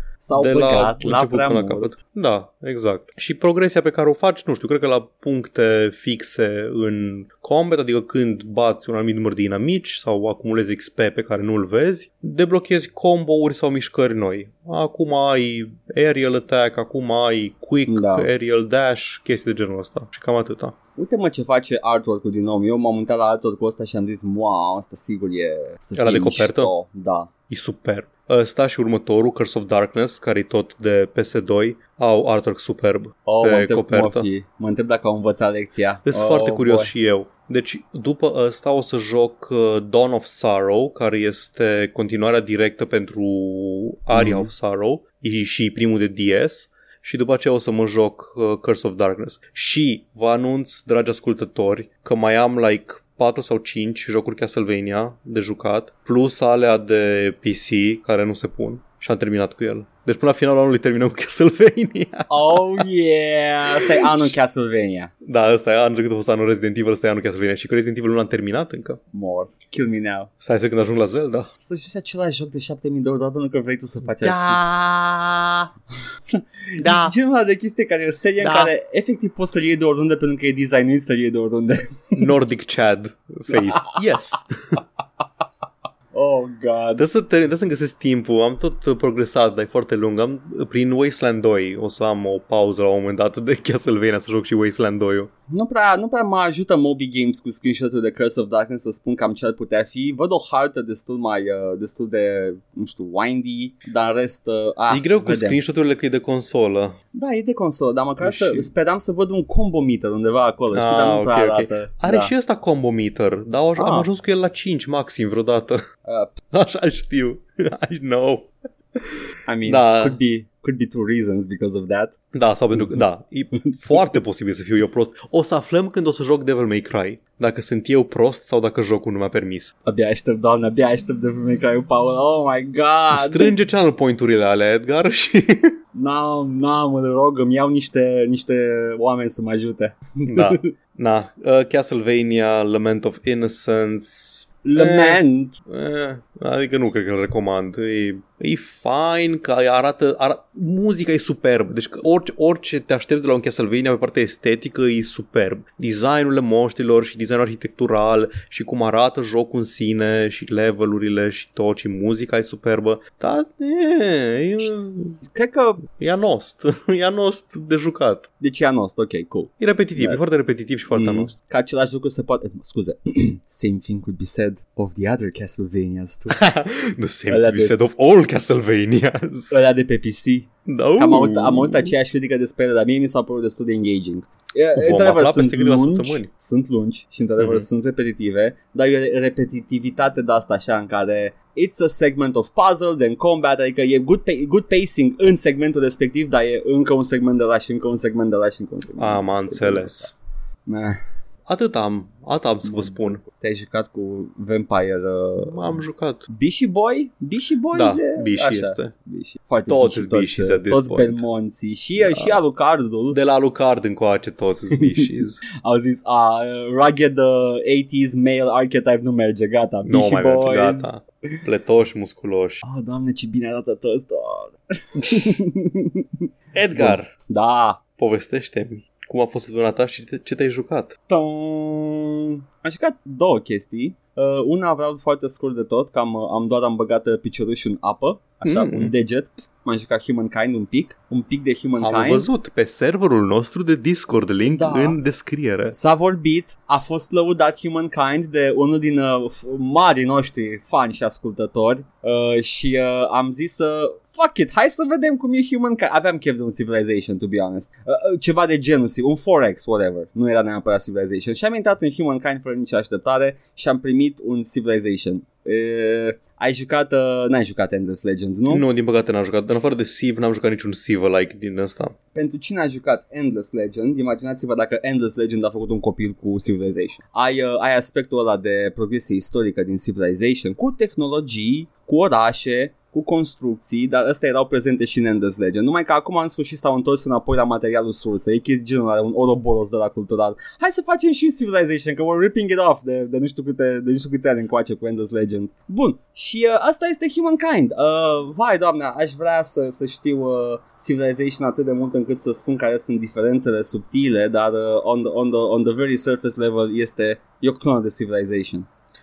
S-au de la băgat la, început prea până mult. la capăt. Da, exact. Și progresia pe care o faci, nu știu, cred că la puncte fixe în combat, adică când bați un anumit număr de inamici sau acumulezi XP pe care nu-l vezi, deblochezi combo-uri sau mișcări noi. Acum ai aerial attack, acum ai quick, Da. aerial dash, chestii de genul ăsta. Și cam atâta. Uite mă ce face artwork-ul din nou. Eu m-am uitat la artwork-ul ăsta și am zis, wow, asta sigur e să Ăla fie de copertă? mișto. Da. E superb. Ăsta și următorul, Curse of Darkness, care e tot de PS2, au artwork superb. Oh, Pe mă întreb cum copertă. o fi. Mă întreb dacă au învățat lecția. Sunt oh, foarte curios boy. și eu. Deci, după ăsta o să joc uh, Dawn of Sorrow, care este continuarea directă pentru Aria Mhm. of Sorrow e și primul de DS. Și după aceea o să mă joc uh, Curse of Darkness. Și vă anunț, dragi ascultători, că mai am like 4 sau 5 jocuri Castlevania de jucat, plus alea de PC care nu se pun. Și am terminat cu el. Deci până la finalul anului terminăm cu Castlevania. Oh yeah, asta e anul Castlevania. Da, ăsta e anul trecut a fost anul Resident Evil, ăsta e anul Castlevania. Și că Resident Evil nu l-am terminat încă. Mort. Kill me now. Stai să când ajung la Zelda. Să joci același joc de 7000 de ori doar pentru că vrei tu să faci artist. Da. E genul ăla de chestie care e o serie Da. în care efectiv poți să-l iei de oriunde pentru că e designuit să-l iei de oriunde. Nordic Chad face. Yes. Oh, God. Trebuie să, termin, trebuie să-mi găsesc timpul, am tot uh, progresat, dar e foarte lung. Am, prin Wasteland 2 o să am o pauză la un moment dat de Castlevania să joc și Wasteland 2 Nu prea, nu prea mă ajută Moby Games cu screenshot-ul de Curse of Darkness să spun cam ce ar putea fi. Văd o hartă destul mai, uh, destul de, nu știu, windy, dar în rest... Uh, ah, E greu cu vedem. screenshot-urile că e de consolă. Da, e de consolă, dar măcar Și- să speram să văd un combo meter undeva acolo, știi, Ah, dar nu ok, prea ok. arată. Are da. și ăsta combo meter, dar am Ah. ajuns cu el la 5 maxim vreodată. Uh, Așa știu. I know. I mean, Da. could be could be two reasons because of that. Da, sau pentru că, da, e foarte posibil să fiu eu prost. O să aflăm când o să joc Devil May Cry. Dacă sunt eu prost sau dacă jocul nu mi-a permis. Abia aștept, doamne, abia aștept de vreme că ai Paul. Oh my god! Strânge channel point-urile alea, Edgar, și... N-am, n-am, îl rog, îmi iau niște, niște oameni să mă ajute. da, na. Uh, Castlevania, Lament of Innocence... Lament! Eh, adică nu cred că îl recomand. E, e fine, că arată, arată... Muzica e superb. Deci că orice, orice te aștepți de la un Castlevania pe partea estetică e superb. Designurile monștrilor și designul arhitectural și cum arată jocul în sine și levelurile și tot și muzica e superbă. Dar e, e, Cred că, e anost. E anost de jucat. deci e anost, ok, cool. E repetitiv, e Yes. foarte repetitiv și foarte Mm. anost. Că același lucru se poate, scuze, same thing could be said of the other Castlevanias too. The same Ăla to be de- said of all Castlevanias. Ăla de pe PC. Da, Am auzit, am auzit aceeași critică despre ele, dar mie mi s-a părut destul de engaging. E, Vom într-adevăr, afla sunt peste câteva lungi, săptămâni. sunt lungi și într-adevăr Mhm. sunt repetitive, dar e o repetitivitate de asta așa în care it's a segment of puzzle, then combat, adică e good, pa- good pacing în segmentul respectiv, dar e încă un segment de la și încă un segment de la și încă un segment. Am înțeles. Nah, Atât am, atât am să vă spun. te-ai jucat cu Vampire uh, Am jucat. Bishi Boy? Bishi Boy? Da, e- Bishi așa. este. Bishi. Foarte Toți Bishi, sunt Bishis at this toți point. Belmonții și, Da. și Alucardul De la Alucard încoace toți species. au zis a, rugged uh, 80s male archetype nu merge, gata, nu Bishi mai merge, Boys. gata. Pletoși, musculoși. Oh, doamne, ce bine arată toți, doamne. Edgar, Da. povestește-mi cum a fost săptămâna ta și te- ce te-ai jucat. Tom. Am jucat două chestii. Uh, una vreau foarte scurt de tot, că am, uh, am doar am băgat uh, piciorușul în apă, așa, Mm. un deget. M-am jucat Humankind un pic, un pic de Humankind. Am văzut pe serverul nostru de Discord, link Da. în descriere. S-a vorbit, a fost lăudat Humankind de unul din uh, f- marii noștri fani și ascultători uh, și uh, am zis să fuck it, hai să vedem cum e Humankind. Aveam chef de un Civilization, to be honest. Uh, uh, ceva de genul, un 4X, whatever. Nu era neapărat Civilization. Și am intrat în Humankind fără nicio așteptare și am primit un Civilization. Uh, ai jucat, uh, n-ai jucat Endless Legend, nu? Nu, din păcate n-am jucat. În afară de Civ, n-am jucat niciun Civ-like din ăsta. pentru cine a jucat Endless Legend, imaginați-vă dacă Endless Legend a făcut un copil cu Civilization. Ai, uh, ai aspectul ăla de progresie istorică din Civilization, cu tehnologii, cu orașe, cu construcții, dar astea erau prezente și în Endless Legend. Numai că acum în sfârșit s-au întors înapoi la materialul sursă. E chestia genul are un oroboros de la cultural. Hai să facem și Civilization, că we're ripping it off de, de nu știu câte, de nu știu câți ani încoace cu Endless Legend. Bun, și uh, asta este Humankind. Uh, vai, doamne, aș vrea să, să știu uh, Civilization atât de mult încât să spun care sunt diferențele subtile, dar uh, on, the, on, the, on the very surface level este e o clonă de Civilization.